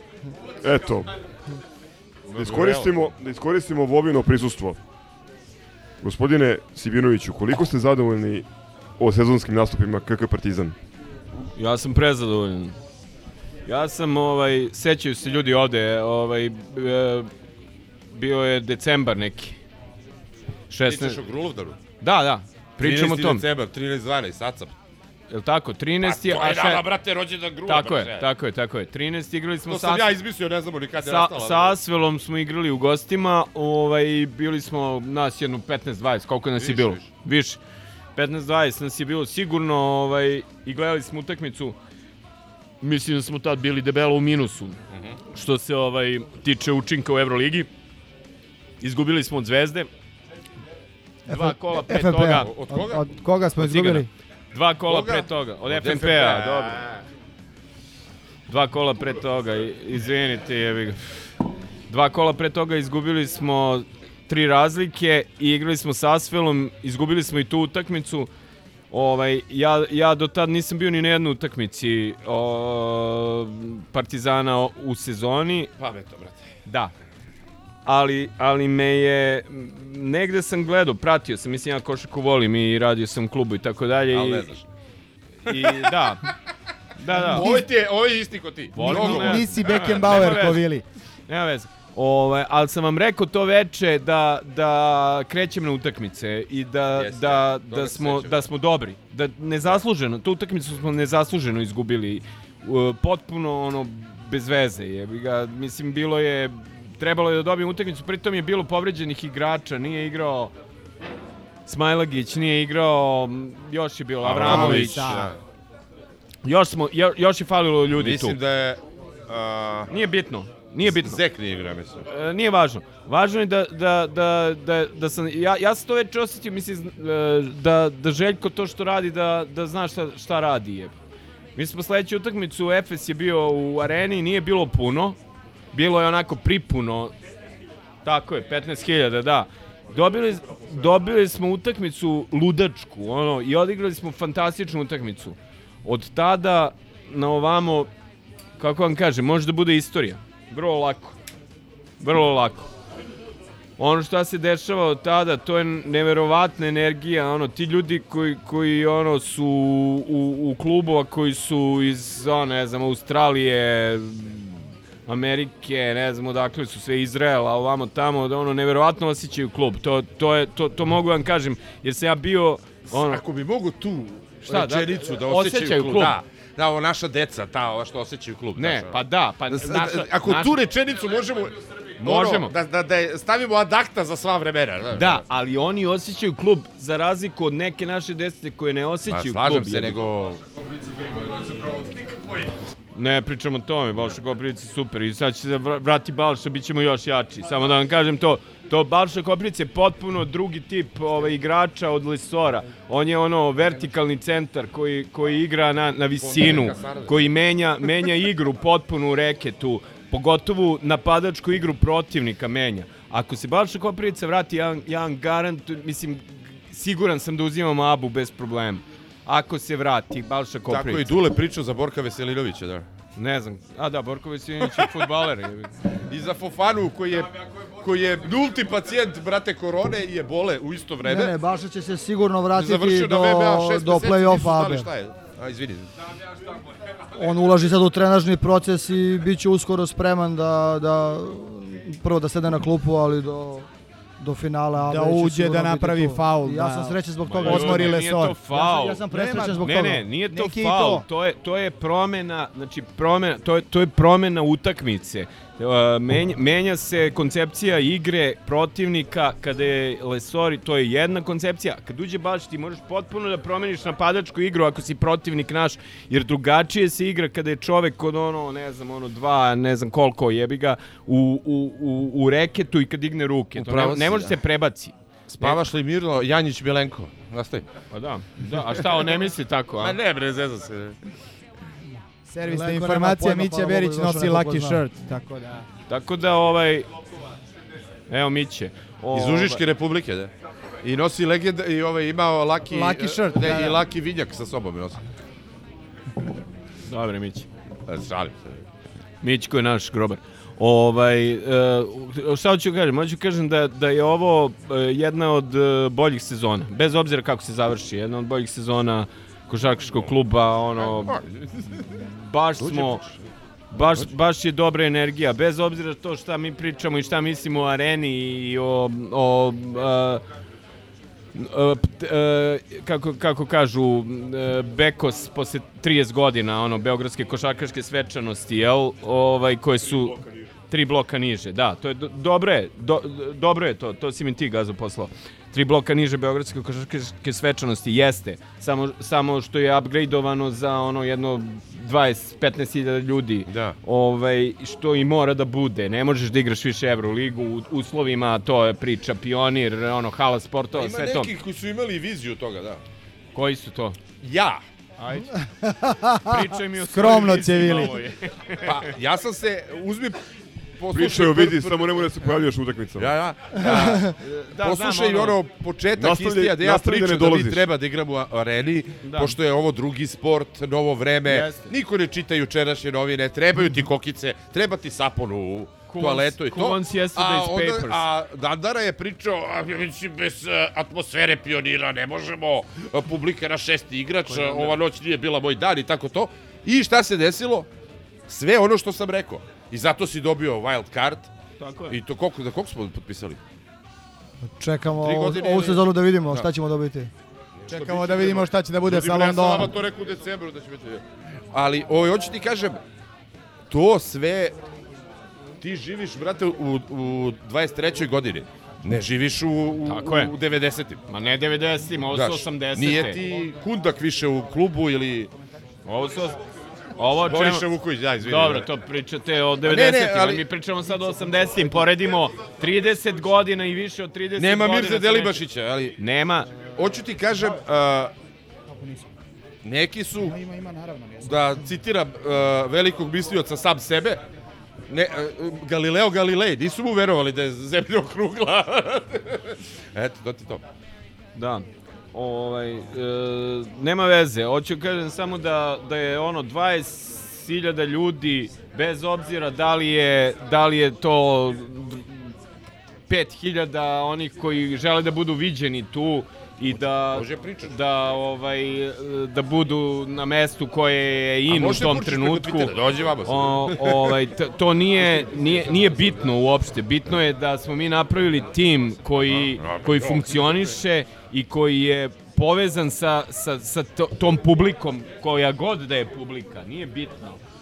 eto, da iskoristimo, da iskoristimo Vovino prisustvo. Gospodine Sibinoviću, koliko ste zadovoljni o sezonskim nastupima KK Partizan? Ja sam prezadovoljan. Ja sam, ovaj, sećaju se ljudi ovde, ovaj, e, bio je decembar neki. 16... Pričaš o Grulovdaru? Da, da, pričamo o 13. tom. decembar, 13-12, sad sam. Je li tako? 13. Pa to je še- nama, brate, rođendan Grula, Tako je, brate. tako je, tako je. 13. igrali smo To sa... sam ja izmislio, ne znamo ni kad je sa, nastala. sa Asvelom smo igrali u gostima, ovaj, bili smo nas jedno 15-20, koliko nas je Više, bilo? više. Više. 15-20 nas je bilo sigurno ovaj, i gledali smo utakmicu. Mislim da smo tad bili debelo u minusu. Mhm. Što se ovaj tiče učinka u Euroligi. Izgubili smo od Zvezde. Dva kola pre toga. Od koga? Od koga smo Od izgubili? Dva kola Koga? pre toga. Od, Od FNP-a, dobro. Dva kola pre toga, izvinite, jebi ga. Dva kola pre toga izgubili smo tri razlike i igrali smo sa Asvelom, izgubili smo i tu utakmicu. Ovaj, ja, ja do tad nisam bio ni na jednoj utakmici o, Partizana u sezoni. Pametno, brate. Da. Ali, ali me je, negde sam gledao, pratio sam, mislim ja košarku volim i radio sam u klubu i tako dalje. Ali ne znaš. I da, da, da. Ovo je, ovo je isti ko ti. Volim. Nisi Nema Beckenbauer veze. ko Vili. Nema veze. Ove, ali sam vam rekao to veče da, da krećem na utakmice i da, Jeste, da, da, smo, sećam. da smo dobri. Da nezasluženo, tu utakmicu smo nezasluženo izgubili. U, potpuno ono bez veze. Jebi ga, mislim, bilo je trebalo je da dobijem utakmicu, pritom je bilo povređenih igrača, nije igrao Smajlagić, nije igrao, još je bilo Avramović. Da. Još, smo, jo, još je falilo ljudi Mislim tu. da je... a, Nije bitno. Nije bitno. Zek nije igra, mislim. E, nije važno. Važno je da, da, da, da, da sam, ja, ja sam to već osjetio, mislim, e, da, da Željko to što radi, da, da zna šta, šta radi. Je. Mi smo sledeću utakmicu, Efes je bio u areni, nije bilo puno, bilo je onako pripuno, tako je, 15.000, da. Dobili, dobili smo utakmicu ludačku, ono, i odigrali smo fantastičnu utakmicu. Od tada na ovamo, kako vam kažem, može da bude istorija. Vrlo lako. Vrlo lako. Ono šta se dešava od tada, to je neverovatna energija, ono, ti ljudi koji, koji ono, su u, u klubova koji su iz, ono, ne znam, Australije, Amerike, ne znam odakle su sve Izraela, ovamo tamo, da ono neverovatno osjećaju klub. To, to, je, to, to mogu vam kažem, jer sam ja bio ono, Ako bi mogu tu Šta, da- rečenicu da, osjećaju osjećaju klub. klub. Da, da, ovo naša deca, ta, ova što osjećaju klub. Ne, ono. pa da, pa Da naša- ako naša- tu rečenicu možemo... Možemo. Da, da, da stavimo adakta za sva vremena. znaš. Da, ali oni osjećaju klub za razliku od neke naše dece koje ne Pa, osjećaju slažem klub. se, jebi. nego... Ne pričamo o tome, Balša Koprivica je super i sad će se vra- vrati Balša, bit ćemo još jači. Samo da vam kažem to, to Balša Koprivica je potpuno drugi tip ovaj, igrača od Lesora. On je ono vertikalni centar koji, koji igra na, na visinu, koji menja, menja igru potpuno u reketu, pogotovo napadačku igru protivnika menja. Ako se Balša Koprivica vrati, ja, ja vam garantujem, mislim, siguran sam da uzimamo Abu bez problema. Ako se vrati Balša Koprivica. Tako i Dule pričao za Borka Veselinovića, da. Ne znam. A da, Borko Veselinović je futbaler. I za Fofanu koji je koji je nulti pacijent, brate, korone i je bole u isto vreme. Ne, ne, Baša će se sigurno vratiti do, do play-offa ABE. šta je. A, izvini. On ulaži sad u trenažni proces i bit će uskoro spreman da, da prvo da sede na klupu, ali do, do finala Da uđe, da napravi faul, Ja da- sam srećan zbog toga. Odmori nije Lesor. to faul. Ja sam presrećan Nema- zbog ne, toga. ne, nije to Neki faul, to. to je, to je promena, znači promena, to je, to je promena utakmice. Uh, menja, menja se koncepcija igre protivnika kada je Lesori, to je jedna koncepcija. Kad uđe baš ti možeš potpuno da promeniš napadačku igru ako si protivnik naš, jer drugačije se igra kada je čovek od ono, ne znam, ono dva, ne znam koliko jebi ga, u, u, u, u reketu i kad digne ruke. To ne, ne može da. se prebaci. Spavaš li mirno, Janjić Milenko? Nastavi. Pa da, da, a šta, on ne misli tako, a? Ma ne bre, zezam se. Servisna informacija, Mića je došao nosi lucky shirt, tako da... Tako da, ovaj... Evo Miće. Iz Ovaj, Užičke republike, da. I nosi legenda, i ovaj imao laki... Lucky shirt, Ne, da, i da. laki vinjak sa sobom nosi. Dobre, Miće. E, Šalim se. Mićko je naš grobar. Ovaj, e, šta hoću da kažem? Hoću da kažem da, da je ovo e, jedna od e, boljih sezona. Bez obzira kako se završi. Jedna od boljih sezona košarkaškog kluba. Ono, baš smo... Baš, baš je dobra energija, bez obzira to šta mi pričamo i šta mislimo o areni i o, o a, a, pt- a, kako, kako kažu, e, Bekos posle 30 godina, ono, Beogradske košarkaške svečanosti, jel, ovaj, koje su tri bloka niže, da, to je do, dobro je, do, dobro je to, to si mi ti gazo poslao. Tri bloka niže Beogradske košarkaške svečanosti jeste, samo, samo što je upgradeovano za ono jedno 20-15 hiljada ljudi. Da. Ovaj, što i mora da bude. Ne možeš da igraš više Euroligu u uslovima, to je priča pionir, ono, hala sportova, Ima sve to. nekih koji su imali viziju toga, da. Koji su to? Ja. Ajde. Pričaj mi o Skromno, Cevili. Pa, ja sam se, uzmi. Pričaju, vidi, samo nemoj da se pojavljaš u utakmicama. Ja, ja. ja. Da, Poslušaj znam, ono- početak Nastavljaj- istija da ja nastavi da ne pričam da mi treba da igramo u areni, Da. pošto je ovo drugi sport, novo vreme, Jeste. niko ne čita jučerašnje novine, trebaju ti kokice, treba ti sapun u toaletu i to. wants yesterday's a, onda, papers? a Dandara je pričao, a mislim, bez e, atmosfere pionira ne možemo, a, publika na šesti igrač, ova noć nije bila moj dan i tako to. I šta se desilo? Sve ono što sam rekao. I zato si dobio wild card. Tako je. I to koliko, da koliko smo potpisali? Čekamo ovu, godine ovu ili- sezonu da vidimo Da. šta ćemo dobiti. Čekamo da vidimo šta će da bude sa bre, Ja sam Londonom. vama to rekao u decembru da će biti. Ali, ovo, hoću ti kažem, to sve, ti živiš, brate, u, u 23. godini. Ne živiš u, u, Tako je. u 90. Ma ne 90-im, ovo su 80. Nije ti kundak više u klubu ili... Ovo su... Ovo o Boriša čemu... Vuković, da, izvini. Dobro, da. to pričate o 90-im, ne, ne, ali... mi pričamo sad o 80-im, poredimo 30 godina i više od 30 Nema godina. Mirze sa Delibašića, ali... Nema. Hoću ti kažem, a, neki su, Ima, ima, naravno. da citiram a, velikog mislioca sam sebe, ne, a, Galileo Galilei, nisu mu verovali da je zemlja okrugla. Eto, to ti to. Da. Ovaj, e, nema veze, hoću kažem samo da, da je ono 20.000 ljudi, bez obzira da li je, da li je to 5.000 onih koji žele da budu viđeni tu i da da ovaj da budu na mestu koje je in u tom trenutku. Dođi vamo sad. O, ovaj to nije, nije nije bitno uopšte. Bitno je da smo mi napravili tim koji koji funkcioniše i koji je povezan sa, sa, sa to- tom publikom koja god da je publika, nije bitno.